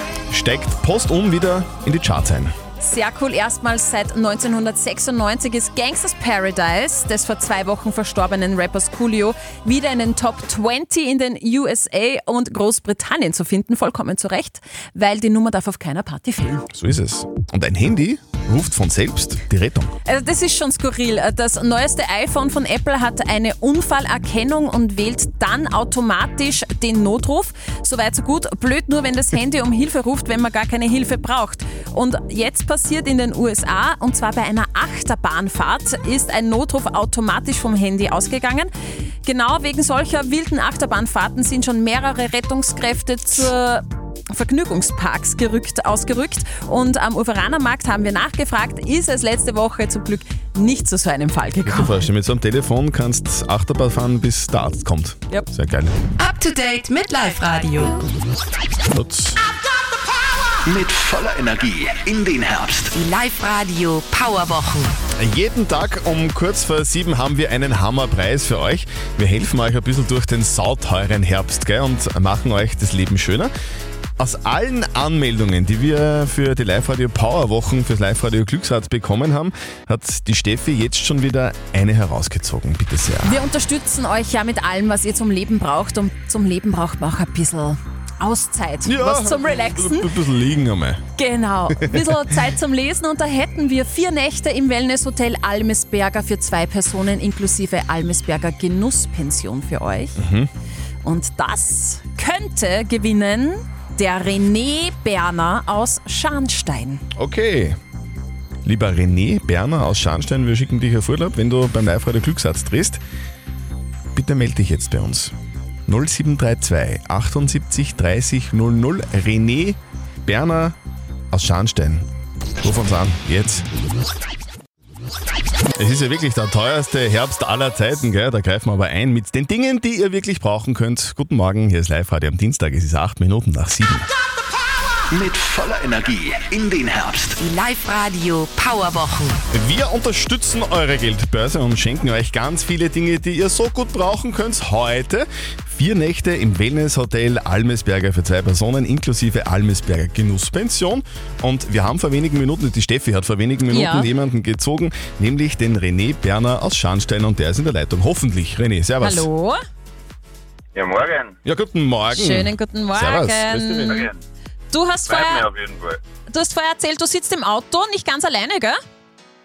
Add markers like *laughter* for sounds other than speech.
steckt postum wieder in die Charts ein. Sehr cool, erstmals seit 1996 ist Gangsters Paradise des vor zwei Wochen verstorbenen Rappers Coolio wieder in den Top 20 in den USA und Großbritannien zu finden, vollkommen zu Recht, weil die Nummer darf auf keiner Party fehlen. So ist es. Und ein Handy ruft von selbst die Rettung. Also das ist schon skurril. Das neueste iPhone von Apple hat eine Unfallerkennung und wählt dann automatisch den Notruf. Soweit so gut. Blöd nur, wenn das Handy um Hilfe ruft, wenn man gar keine Hilfe braucht. Und jetzt passiert in den USA, und zwar bei einer Achterbahnfahrt, ist ein Notruf automatisch vom Handy ausgegangen. Genau wegen solcher wilden Achterbahnfahrten sind schon mehrere Rettungskräfte zur Vergnügungsparks gerückt, ausgerückt. Und am Uferaner Markt haben wir nachgefragt, ist es letzte Woche zum Glück nicht zu so einem Fall Kannst du dir gekommen. vorstellen, mit so einem Telefon kannst du Achterbahn fahren, bis der Arzt kommt. Ja. Sehr geil. Up to date mit Live Radio. Ups. Mit voller Energie in den Herbst. Die Live Radio Powerwochen. Jeden Tag um kurz vor sieben haben wir einen Hammerpreis für euch. Wir helfen euch ein bisschen durch den sauteuren Herbst gell, und machen euch das Leben schöner. Aus allen Anmeldungen, die wir für die Live-Radio Power-Wochen fürs Live-Radio Glücksrad bekommen haben, hat die Steffi jetzt schon wieder eine herausgezogen. Bitte sehr. Wir unterstützen euch ja mit allem, was ihr zum Leben braucht. Und zum Leben braucht man auch ein bisschen Auszeit, was zum Relaxen. Ein bisschen liegen einmal. Genau, *laughs* ein bisschen Zeit zum Lesen und da hätten wir vier Nächte im Wellnesshotel Almesberger für zwei Personen inklusive Almesberger Genusspension für euch. Mhm. Und das könnte gewinnen der René Berner aus Scharnstein. Okay. Lieber René Berner aus Scharnstein, wir schicken dich auf Urlaub, wenn du beim Live-Radio Glücksatz drehst. Bitte melde dich jetzt bei uns. 0732 78 30 00 René Berner aus Scharnstein. Ruf uns an, jetzt. Es ist ja wirklich der teuerste Herbst aller Zeiten, gell? Da greifen wir aber ein mit den Dingen, die ihr wirklich brauchen könnt. Guten Morgen, hier ist Live-Radio am Dienstag, es ist 8 Minuten nach 7. Mit voller Energie in den Herbst. Die Live Radio Powerwochen. Wir unterstützen eure Geldbörse und schenken euch ganz viele Dinge, die ihr so gut brauchen könnt heute. Vier Nächte im Wellnesshotel Almesberger für zwei Personen inklusive Almesberger Genusspension. Und wir haben vor wenigen Minuten, die Steffi hat vor wenigen Minuten Ja. jemanden gezogen, nämlich den René Berner aus Scharnstein und der ist in der Leitung. Hoffentlich. René, servus. Hallo, Ja, morgen. Ja, guten Morgen. schönen guten Hm. Servus. Grüß dich, Morgen. Morgen. Du hast, Freut mich vorher, auf jeden Fall. du hast vorher erzählt, du sitzt im Auto, nicht ganz alleine, gell?